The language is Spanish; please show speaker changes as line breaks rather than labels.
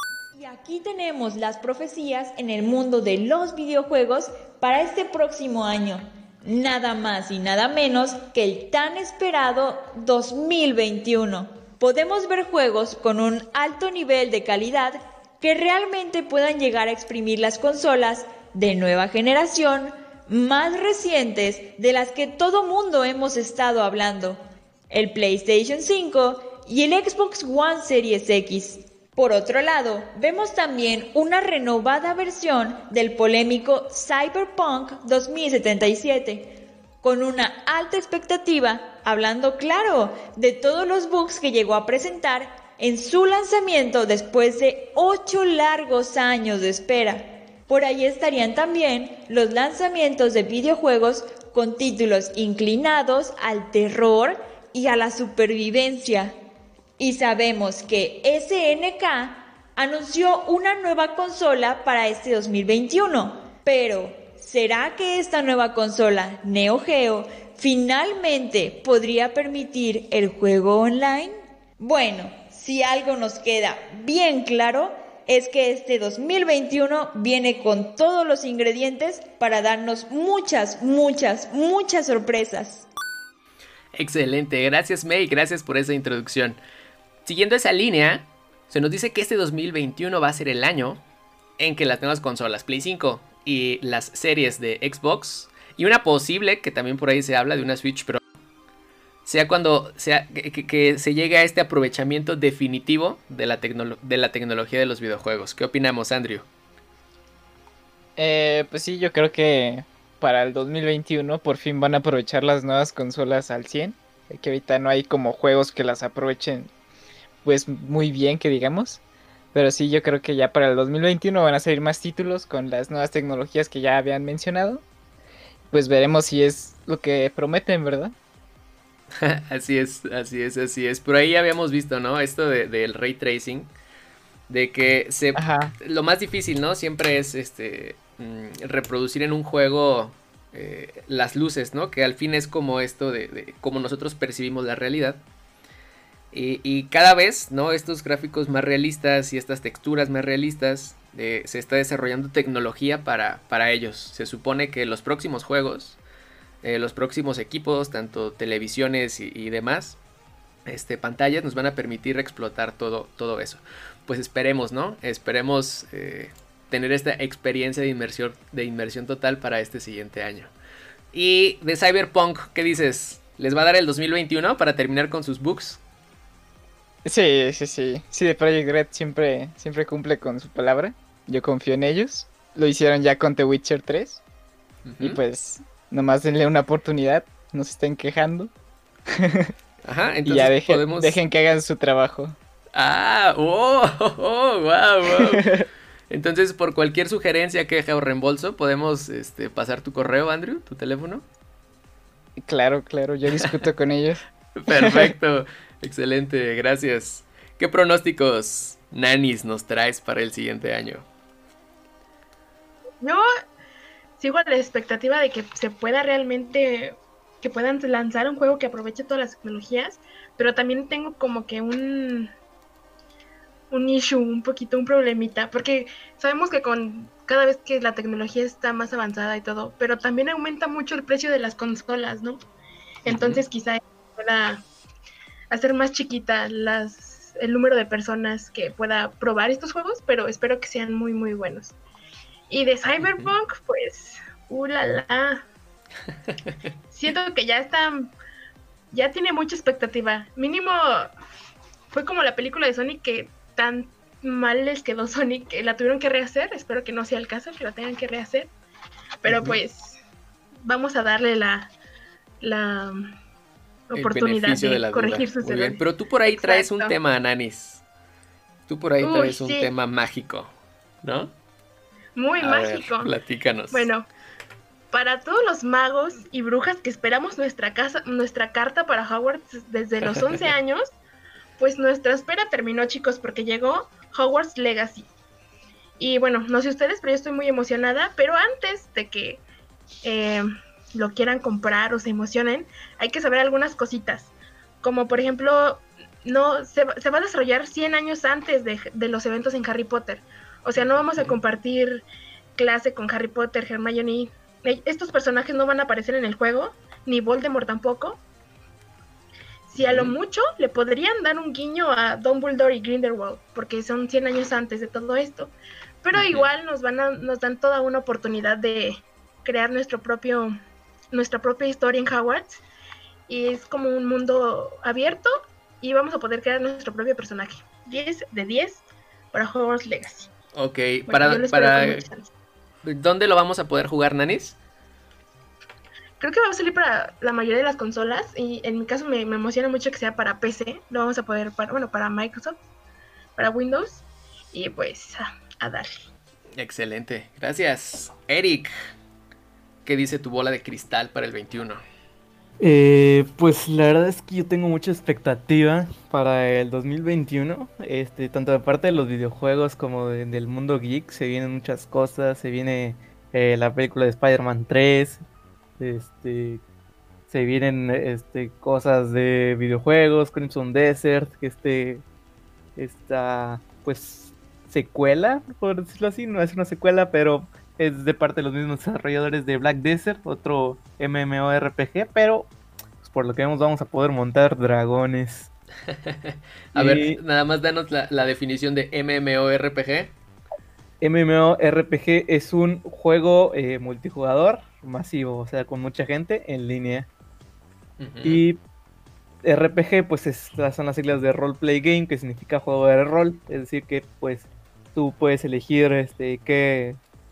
Y aquí tenemos las profecías en el mundo de los videojuegos para este próximo año. Nada más y nada menos que el tan esperado 2021. Podemos ver juegos con un alto nivel de calidad que realmente puedan llegar a exprimir las consolas de nueva generación más recientes de las que todo mundo hemos estado hablando. El PlayStation 5 y el Xbox One Series X. Por otro lado, vemos también una renovada versión del polémico Cyberpunk 2077, con una alta expectativa, hablando claro de todos los bugs que llegó a presentar en su lanzamiento después de 8 largos años de espera. Por ahí estarían también los lanzamientos de videojuegos con títulos inclinados al terror y a la supervivencia. Y sabemos que SNK anunció una nueva consola para este 2021. Pero, ¿será que esta nueva consola, Neo Geo, finalmente podría permitir el juego online? Bueno, si algo nos queda bien claro, es que este 2021 viene con todos los ingredientes para darnos muchas, muchas, muchas sorpresas.
Excelente, gracias May, gracias por esa introducción. Siguiendo esa línea, se nos dice que este 2021 va a ser el año en que las nuevas consolas Play 5 y las series de Xbox. Y una posible, que también por ahí se habla de una Switch Pro. Sea cuando sea que, se llegue a este aprovechamiento definitivo de la, de la tecnología de los videojuegos. ¿Qué opinamos, Andrew?
Eh, pues sí, yo creo que para el 2021 por fin van a aprovechar las nuevas consolas al 100. Que ahorita no hay como juegos que las aprovechen pues muy bien, que digamos. Pero sí, yo creo que ya para el 2021 van a salir más títulos con las nuevas tecnologías que ya habían mencionado. Pues veremos si es lo que prometen, ¿verdad?
así es, así es, así es. Por ahí habíamos visto, ¿no? Esto del ray tracing. De que se... Lo más difícil, ¿no? Siempre es este mm, reproducir en un juego eh, las luces, ¿no? Que al fin es como esto de, de cómo nosotros percibimos la realidad. Y, cada vez, ¿no? Estos gráficos más realistas y estas texturas más realistas, eh, se está desarrollando tecnología para, para, ellos. Se supone que los próximos juegos, eh, los próximos equipos, tanto televisiones y, demás, este, pantallas, nos van a permitir explotar todo, todo eso. Pues esperemos, ¿no? Esperemos eh, tener esta experiencia de inmersión, de inmersión total para este siguiente año. Y de Cyberpunk, ¿qué dices? ¿Les va a dar el 2021 para terminar con sus books?
Sí, sí, sí. Sí, de Project Red siempre, siempre cumple con su palabra. Yo confío en ellos. Lo hicieron ya con The Witcher 3. Y pues, nomás denle una oportunidad. No se estén quejando.
Ajá,
entonces y ya dejen, dejen que hagan su trabajo.
Ah, oh, oh, wow, wow. Entonces, por cualquier sugerencia, queja o reembolso, podemos este, pasar tu correo, Andrew, tu teléfono.
Claro, claro, yo discuto con ellos.
Perfecto. Excelente, gracias. ¿Qué pronósticos nanis nos traes para el siguiente año?
Yo sigo a la expectativa de que se pueda realmente, que puedan lanzar un juego que aproveche todas las tecnologías, pero también tengo como que un, un issue, un poquito, un problemita, porque sabemos que con cada vez que la tecnología está más avanzada y todo, pero también aumenta mucho el precio de las consolas, ¿no? Entonces quizá pueda hacer más chiquita las, el número de personas que pueda probar estos juegos, pero espero que sean muy, muy buenos. Y de Cyberpunk, pues, ulala. Siento que ya está, ya tiene mucha expectativa. Mínimo, fue como la película de Sonic que tan mal les quedó Sonic que la tuvieron que rehacer. Espero que no sea el caso, que la tengan que rehacer. Pero pues, vamos a darle la, la oportunidad de, corregir sus errores.
Pero tú por ahí traes un tema, Nanis. Tú por ahí traes un tema mágico, ¿no?
Muy mágico.
platícanos.
Bueno, para todos los magos y brujas que esperamos nuestra casa, nuestra carta para Hogwarts desde los 11 años, pues nuestra espera terminó, chicos, porque llegó Hogwarts Legacy. Y bueno, no sé ustedes, pero yo estoy muy emocionada. Pero antes de que eh, lo quieran comprar o se emocionen, hay que saber algunas cositas. Como por ejemplo, no se, va a desarrollar 100 años antes de, los eventos en Harry Potter. O sea, no vamos a compartir clase con Harry Potter, Hermione. E, estos personajes no van a aparecer en el juego, ni Voldemort tampoco. Si a lo mucho le podrían dar un guiño a Dumbledore y Grindelwald, porque son 100 años antes de todo esto. Pero igual nos van a, nos dan toda una oportunidad de crear nuestro propio nuestra propia historia en Hogwarts y es como un mundo abierto y vamos a poder crear nuestro propio personaje. 10 de 10 para Hogwarts Legacy.
Ok, para... para... ¿Dónde lo vamos a poder jugar, Nanis?
Creo que va a salir para la mayoría de las consolas y en mi caso me, emociona mucho que sea para PC. Lo vamos a poder para, bueno, para Microsoft, para Windows y pues a, a darle.
Excelente, gracias. Eric, ¿Qué dice tu bola de cristal para el 21?
Eh, pues la verdad es que yo tengo mucha expectativa para el 2021, este, tanto de parte de los videojuegos como del mundo geek, se vienen muchas cosas, se viene eh, la película de Spider-Man 3, este, se vienen este, cosas de videojuegos, Crimson Desert, que este, esta, pues, secuela, por decirlo así, no es una secuela, pero es de parte de los mismos desarrolladores de Black Desert, otro MMORPG, pero pues, por lo que vemos vamos a poder montar dragones.
a ver, nada más danos la, definición de MMORPG.
MMORPG es un juego eh, multijugador masivo, o sea, con mucha gente en línea. Y RPG, pues es- son las siglas de Roleplay Game, que significa juego de rol. Es decir, que pues tú puedes elegir este qué